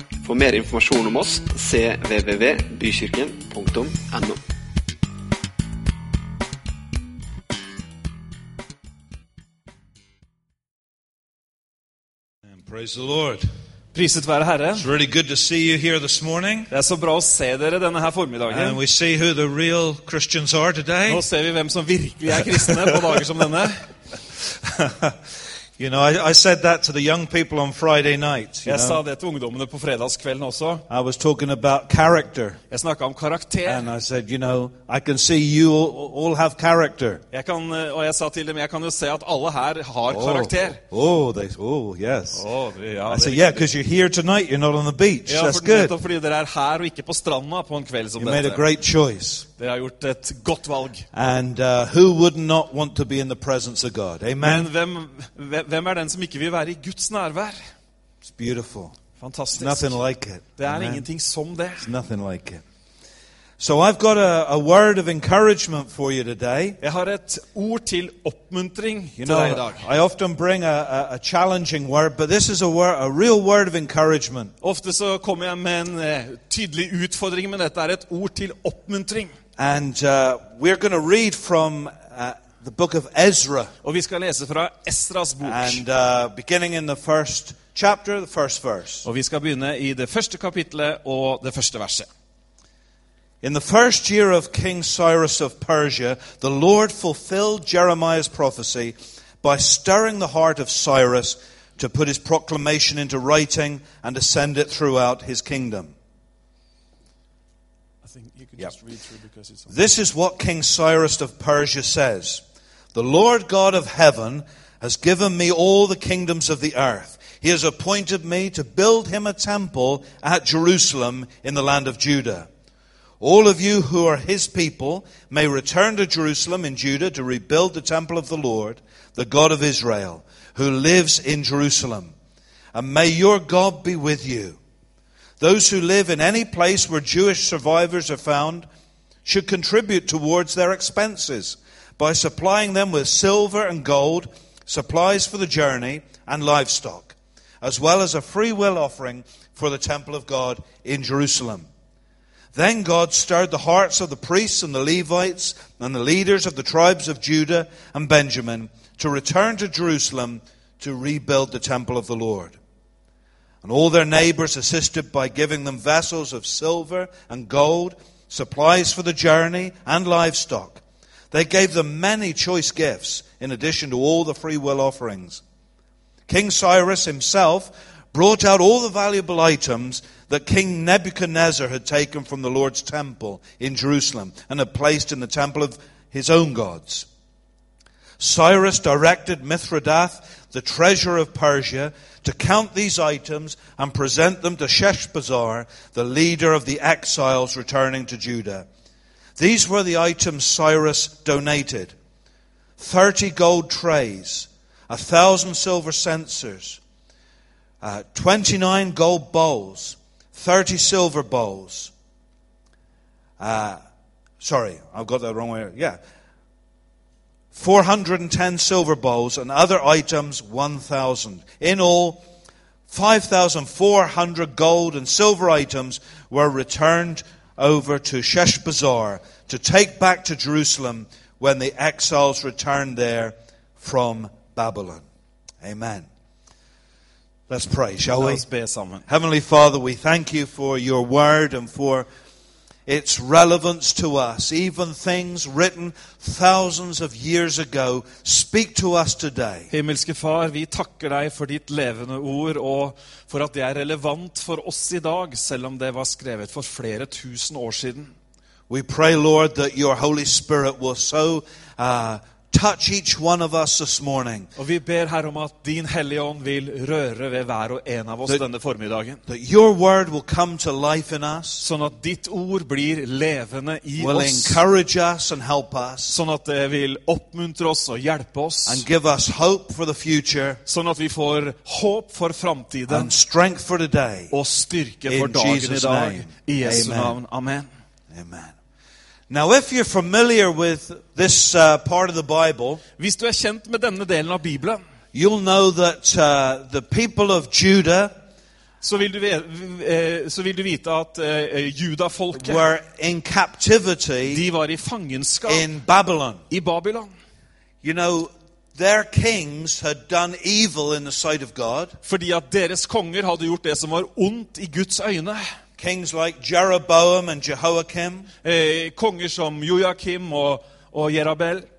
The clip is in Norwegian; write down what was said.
For mer informasjon om oss cvvvbykirken.no. Praise the Lord. Priset være Herre. It's really good to see you here this morning. Det er så bra å se dere denne her And formiddagen. we see who the real Christians are today. Nå ser vi hvem som virkelig er kristne på dager som denne. You know, I, I said that to the young people on Friday night. You Jeg sa know? det til ungdommene på fredagskvelden også. I was talking about character. Jeg snakka om karakter. And I said, you know, I can see you all, all have character. Jeg kan, og jeg sa til dem jeg kan jo se at alle her har karakter. Oh, they, oh yes. Oh, ja, I said, yeah, because you're here tonight. You're not on the beach. ja, That's good. nettopp fordi dere er her og ikke på stranda på en kveld som You made a dette. great choice. Dere har gjort et godt valg. And uh, who would not want to be in the presence of God? Men hvem, hvem, hvem er den som ikke vil være i Guds nærvær? It's beautiful. Fantastisk. Nothing like it. Det er Amen. ingenting som det. Nothing like it. So I've got a, a word of encouragement for you today. Jeg har et ord til oppmuntring You til know, deg i dag. I often bring a, a, a challenging word, but this is a, word, a real word of encouragement. Ofte så kommer jeg med en uh, tydelig utfordring, men dette er et ord til oppmuntring. And uh, we're going to read from the book of Ezra, Og vi skal lese fra Esras bok. and uh, beginning in the first chapter, the first verse. Og vi skal begynne i det første kapitlet og det første verset. In the first year of King Cyrus of Persia, the Lord fulfilled Jeremiah's prophecy by stirring the heart of Cyrus to put his proclamation into writing and to send it throughout his kingdom. I think you can Yep. This is what King Cyrus of Persia says The Lord God of heaven has given me all the kingdoms of the earth. He has appointed me to build him a temple at Jerusalem in the land of Judah. All of you who are his people may return to Jerusalem in Judah to rebuild the temple of the Lord, the God of Israel, who lives in Jerusalem. And may your God be with you. Those who live in any place where Jewish survivors are found should contribute towards their expenses by supplying them with silver and gold, supplies for the journey, and livestock, as well as a free will offering for the temple of God in Jerusalem. Then God stirred the hearts of the priests and the Levites and the leaders of the tribes of Judah and Benjamin to return to Jerusalem to rebuild the temple of the Lord. And all their neighbors assisted by giving them vessels of silver and gold, supplies for the journey, and livestock. They gave them many choice gifts in addition to all the free will offerings. King Cyrus himself brought out all the valuable items that King Nebuchadnezzar had taken from the Lord's temple in Jerusalem and had placed in the temple of his own gods. Cyrus directed Mithridath, the treasurer of Persia, to count these items and present them to Sheshbazzar, the leader of the exiles returning to Judah. These were the items Cyrus donated 30 gold trays, a thousand silver censers, uh, 29 gold bowls, 30 silver bowls. Uh, sorry, I've got that wrong way. Yeah. 410 silver bowls and other items 1,000. In all, 5,400 gold and silver items were returned over to Sheshbazzar to take back to Jerusalem when the exiles returned there from Babylon. Amen. Let's pray, shall we? oss be sammen. Heavenly Father, we thank you for your word and for its relevance to us. Even things written thousands of years ago speak to us today. Himmelske Far, vi takker deg for ditt levende ord, og for at det er relevant for oss i dag, selv om det var skrevet for flere tusen år siden. We pray, Lord, that your Holy Spirit will so uh, touch each one of us this morning Og vi ber Herre om at din Hellige Ånd vil røre ved hver og en av oss Det- denne formiddagen. that your word will come to life in us, Sånn at ditt ord blir levende i will oss. encourage us and help us, Sånn at det vil oppmuntre oss og hjelpe oss. and give us hope for the future Sånn at vi får håp for framtiden and strength for today. og styrke for In dagen i Jesus' dag. name. I Jesu Amen. navn. Amen. Amen. Now, if you're familiar with this uh, part of the Bible, Hvis du er kjent med denne delen av Bibelen, you'll know that uh, the people of Judah så vil du, ve- eh, så vil du vite at eh, judafolket were in captivity de var i fangenskap in Babylon. i Babylon. You know, their kings had done evil in the sight of God. Fordi at deres konger hadde gjort det som var ondt i Guds øyne. Kings like Jeroboam and Jehoiakim, Eh, konger som Joakim og, og Jerabel.